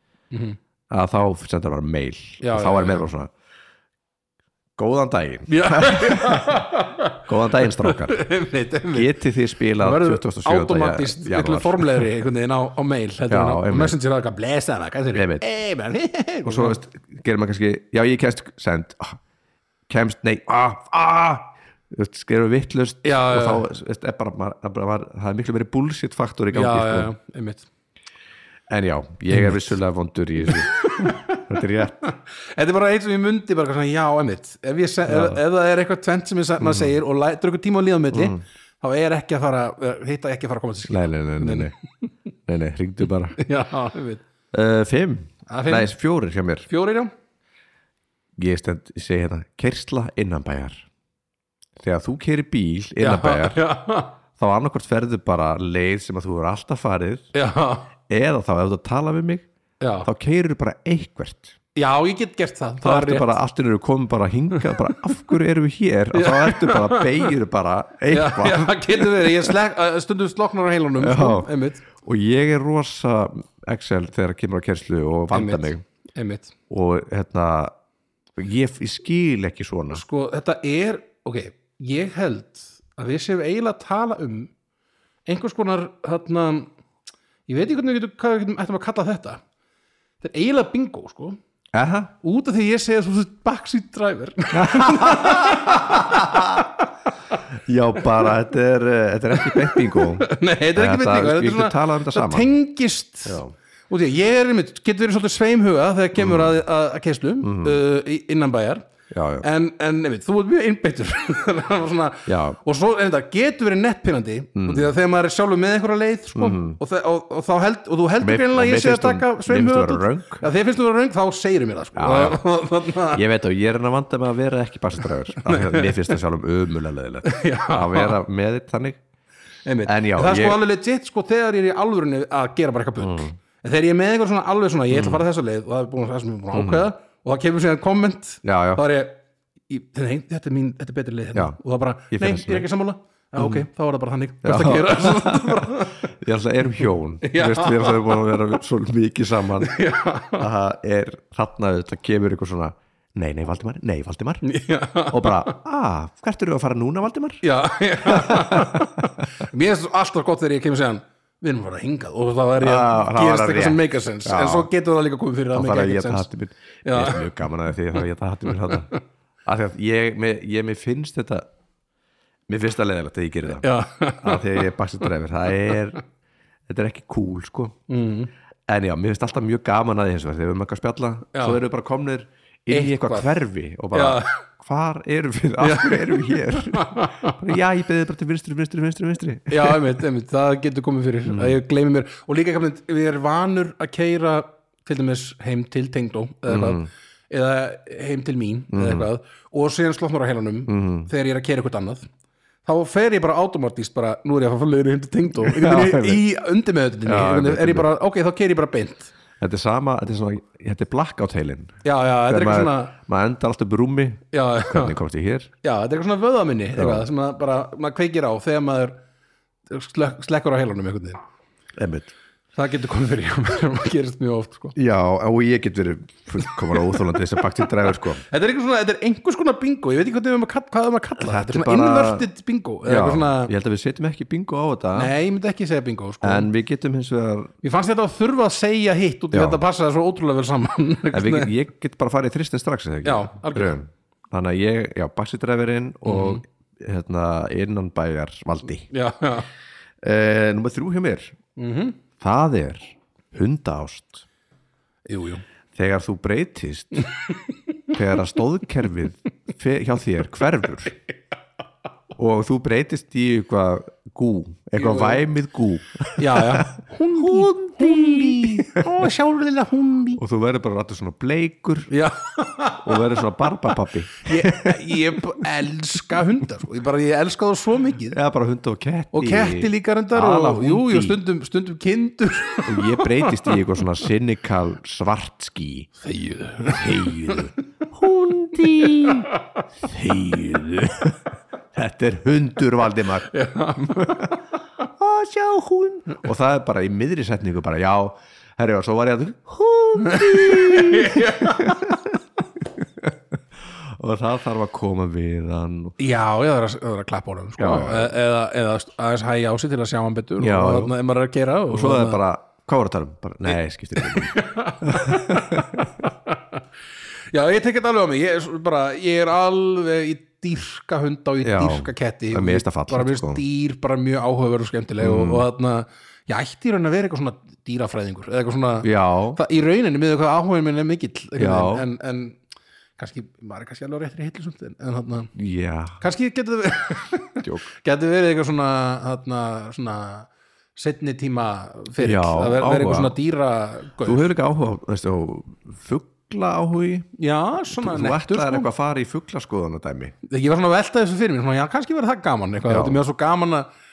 að þá senda bara mail Já, og þá já, er meira bara svona góðan daginn Já, Góðan daginn strákar einmitt, einmitt Getið þið spilað Það verður 27. automatist ja- miklu janúar? formlegri einhvern veginn á, á mail heldur Já, en á- á einmitt. messenger að blessa hana, hvað þeir Einmitt. eru Og svo veist, gerir maður kannski Já ég kemst send ah, Kemst nei ah, ah, Þú veist, Skrifa vittlust Já, Og já, þá veist, er bara, maður, er bara maður, Það er miklu verið bullshit faktor í Já, gangi já, sko. já, einmitt En já, ég er vissulega vondur í þessu Þetta er rétt Þetta er bara eitt sem ég mundi bara svona, já, einmitt Ef, ég se, ef, ef það er eitthvað tvent sem ég, se- Mm. maður segir og lætur ykkur tíma á líðan milli þá er ekki að fara, eh, hitta ekki að fara að koma til skil Nei, nei, nei, nei, nei Nei, nei, hringdu bara Já, einmitt uh, Fimm, Ah, fimm. nei, fjórir hjá mér Fjórir, já Ég stend, ég segi hérna Kersla innanbæjar Þegar þú keri bíl Já, innanbæjar já, þá annarkvort ferðu bara leið sem að þú er alltaf farið já, eða þá ef þú ert að tala við mig já. þá keirur bara eitthvert Já, ég get gert það þá Það er ertu rétt. bara, allt innur komum bara hingað bara af hverju erum við hér og þá ertu bara, beigir bara Já, eitthvað já, það getur verið, ég slek, uh, stundum sloknar á heilunum Já. sko, einmitt, og ég er rosa Excel þegar kemur á kerslu og vanda mig einmitt, einmitt og hérna ég, ég skil ekki svona Sko, þetta er, ok, ég held að við séum eiginlega að tala um einhvers konar þarna, ég veit ekki hvernig við getum, hvað við getum ættum að kalla þetta Þetta er eiginlega bingo, sko Aha, Út af því ég segja svo backseat driver já bara, þetta er, eh, þetta er ekki beint bingo Nei, þetta er Þetta- ekki myndinga við getum talað um þetta það saman. tengist Já. og því, að ég er einmitt, getur verið svolítið sveimhuga þegar kemur að, að, að keislu uh, í- innan bæjar Mhm. Já, já. En, en einmitt, þú ert mjög einbeittur Það var svona, Já. og svo einmitt, getur verið nettpinandi mm. því að þegar maður er sjálfur með einhverja leið sko, og, þe- og, og, þá held, og þú Mhm. Mér- heldur og greinlega mér ég sé að finnst hún- taka mér finnst sveimhuga þú vera röng. út. Já, þegar finnst þú vera röng þá segir mér það sko. Já, já. Og þannig að- Ég veit og ég er hann að vanda með að vera ekki bassastræður Mér finnst það sjálfum ömulega leðilegt Já. að vera með þitt þannig Einmitt. En já, það er ég- Mm. sko alveg legit sko þegar ég er í alvörinu að gera bara eitthvað bull en en þegar ég er með eitthvað svona alveg svona ég ætla að fara þessa leið og það er búin það sem ég er búin að ákveða og það kemur sér komment Já, Mm. já. þá er ég, ég nei, þetta er mín, þetta er betri leið hérna. Já. og það bara, Ég nei, fer þessa ég er ekki sammála já, ok, þá er það bara þannig, Já. best að gera Svona bara- Ég alltaf erum hjón Þú Já. veist, Við erum alltaf búin að vera svo mikið saman að það er þarna þetta kemur eitthvað svona Nei, nei, Valdimar, nei, Valdimar Já. og bara, ah, hvert eru að fara núna, Valdimar? já, já. mér finnst alltaf gott þegar ég kemur sér við erum bara hingað og þá er ég Já, að það var gerast rétt. eitthvað sem make a sense Já. en svo getur það líka komið fyrir þá að þarf make að a geta sense hattu minn ég er mjög gaman að því að þarf að geta hattu minn þarna af því að ég, mér, ég, mér finnst þetta mér finnst það leðilegt að ég gerir það já, af því að ég er bakstur dreifir það er, þetta er ekki cool sko mm. Mhm. en já, mér finnst alltaf mjög gaman að því eins og þegar við erum eitthvað að spjalla Já. svo erum við bara komnir inn í eitthvað Eitthvað. hverfi og bara, Já. hvar erum við af hverju erum við hér bara, já, ég beðið bara til vinstri, vinstri, vinstri, vinstri já, einmitt, einmitt, það getur komið fyrir Mm. að ég gleymi mér og líka kemur við erum vanur að keira til dæmis heim til tengdó eða, mm. eða heim til mín Mm. eða eitthvað, og síðan slokknar á heilanum þegar ég er að keira eitthvað annað þá fer ég bara automatíst bara nú er ég að fara leiður heim til tengdó Já, í undirmeðutinni Já, einmitt, er ég bara, ok, þá keiri ég bara beint þetta er sama, þetta er, svona, þetta er blackout heilin já, já, þetta er eitthvað svona maður endar alltaf upp í rúmi já, já, hvernig komst ég hér já, þetta er eitthvað svona vöðaminni eitthvað, sem maður bara, maður kveikir á þegar maður slekk, slekkur á heilanum einhvern veginn Einmitt. það getur komið fyrir hjá mér og gerist mjög oft sko. Já, og ég get verið fullkomar óþólandi þess að bakti dræfur sko þetta er, eitthvað svona, þetta er einhvers konar bingo ég veit ekki hvað við erum að kalla, hvað við erum að kalla Þetta þetta, er er svona bara- inverted bingo eða Já, eitthvað svona, ég held að við setjum ekki bingo á þetta nei, ég myndi ekki segja bingo sko. en við getum hins vegar ég fannst þetta að þurfa að segja hitt út í Já. þetta passaði svo ótrúlega vel saman en við get, ég get bara farið í þristin strax eða ekki? Já, Mhm. algjörlega. Röðum. þannig að ég, já, bakti dræfurinn og hérna innanbæjar valdi já, já, e, Númer þrjú hjá mér Mhm. -hmm. það er hundaást jú, jú þegar þú breytist þegar að stóðkerfið fe- hjá þér hverfur og þú breytist í eitthvað gú, eitthvað væmið gú já, já, hundi, hundi ó, sjálfurlega hundi og þú verður bara rættur svona bleikur já, og verður svona barbapappi ég, ég elska hundar sko. ég, bara, ég elska þá svo mikið eða bara hunda og ketti og ketti líka reyndar og Alahúndi. jú, jú, stundum, stundum kindur og ég breytist í eitthvað svona cynical svartský þegið þegiðu hundi þegiðu þetta er hundur Valdimar að sjá hún og það er bara í miðri setningu bara já, herri og svo var ég að hundi og það þarf að koma við hann Já, ég þarf að, það er að klappa honum sko. Já, já. E- eða, eða aðeins hægja á sig til að sjá hann betur Já, og já. þarna er maður að gera og, og svo það er bara, hvað var að tala um? Bara, nei, skiptir ekki máli. Já, ég tek þetta alveg á mig ég er, svo- bara, ég er alveg í dýrka hunda og í Já, dýrka ketti það er mér finnst það fallegt, Bara mér sko. Mm. finnst dýr, bara mjög áhugaverð og skemmtileg og, og þarna, ég ætti í raun að vera eitthvað svona dýrafræðingur eða eitthvað svona, já, það, í rauninni með eitthvað áhugin minn er mikill einhvern Já. veginn, en, en kannski, maður er kannski alveg réttir í hillu sumt, en, en þarna, já, kannski getur við djók Gæti verið eitthvað svona, þarna, svona setni tíma fyrir Já, að vera, vera áhuga. eitthvað svona dýra þú hefur ekki áhuga, á, veist þú fuggla áhugi Já, svona þú nettur sko. ætlaðir eitthvað að fara í fugglaskoðunadæmi Ég var svona að velta þessu fyrir mér svona, Já, kannski verið það gaman eitthvað Já. Þetta er mjög svo gaman að